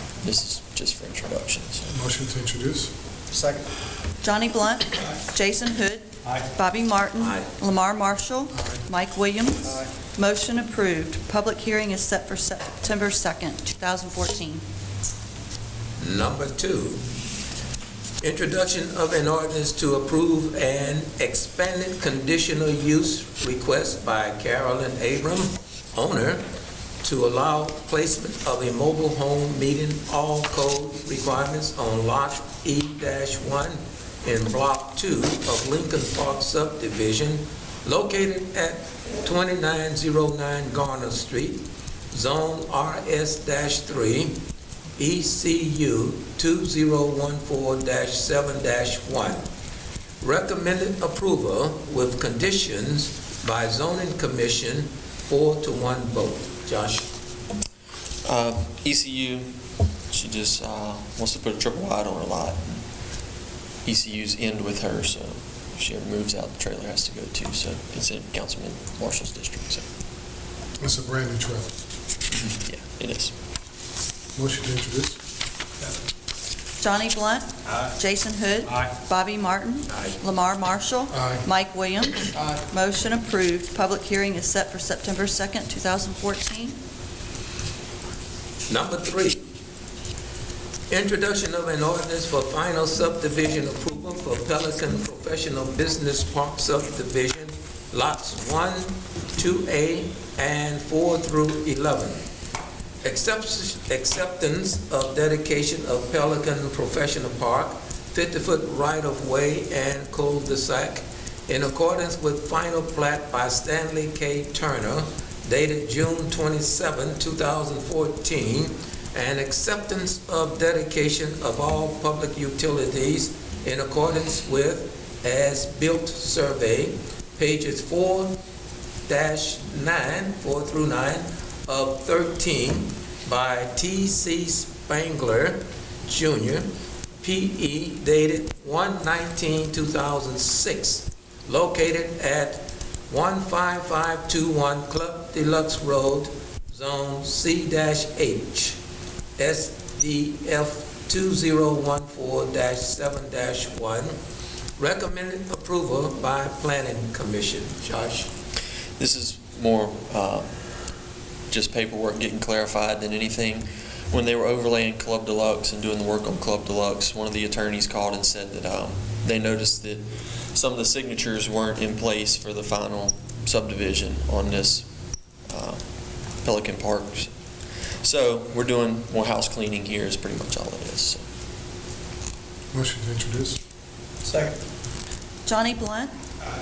This is just for introductions. Motion to introduce? Second. Johnny Blunt. Jason Hood. Bobby Martin. Aye. Lamar Marshall. Aye. Mike Williams. Motion approved. Public hearing is set for September 2nd, 2014. Number two, introduction of an ordinance to approve an expanded conditional use request by Carolyn Abram, owner, to allow placement of a mobile home meeting all code requirements on Lot E-1 in Block 2 of Lincoln Park subdivision located at 2909 Garner Street, Zone RS-3, E ECU 2014-7-1. Recommended approval with conditions by zoning commission, four to one vote. Josh? Uh, ECU, she just uh, wants to put a triple wide on her lot. ECU's end with her, so if she ever moves out, the trailer has to go too, so it's in Councilman Marshall's district, so, That's a brand new trailer. yeah, it is. Motion to introduce? Johnny Blunt. Jason Hood. Bobby Martin. Aye. Lamar Marshall. Aye. Mike Williams. Motion approved. Public hearing is set for September 2nd, 2014. Number three, introduction of an ordinance for final subdivision approval for Pelican Professional Business Park subdivision, lots 1, 2A, and 4 through 11. Accepts- Acceptance of dedication of Pelican Professional Park, 50-foot right-of-way and cul-de-sac in accordance with final plat by Stanley K. Turner, dated June 27, 2014, and acceptance of dedication of all public utilities in accordance with as-built survey, pages 4-9, 4 through 9, of 13 by T.C. Spangler Jr., P.E., dated 1/19/2006, located at 15521 Club Deluxe Road, Zone C-H, SDF 2014-7-1. Recommended approval by Planning Commission. Josh? This is more uh, just paperwork getting clarified than anything. When they were overlaying Club Deluxe and doing the work on Club Deluxe, one of the attorneys called and said that um, they noticed that some of the signatures weren't in place for the final subdivision on this uh, Pelican Park. So we're doing more house cleaning here is pretty much all it is. so. Motion to introduce? Second. Johnny Blunt.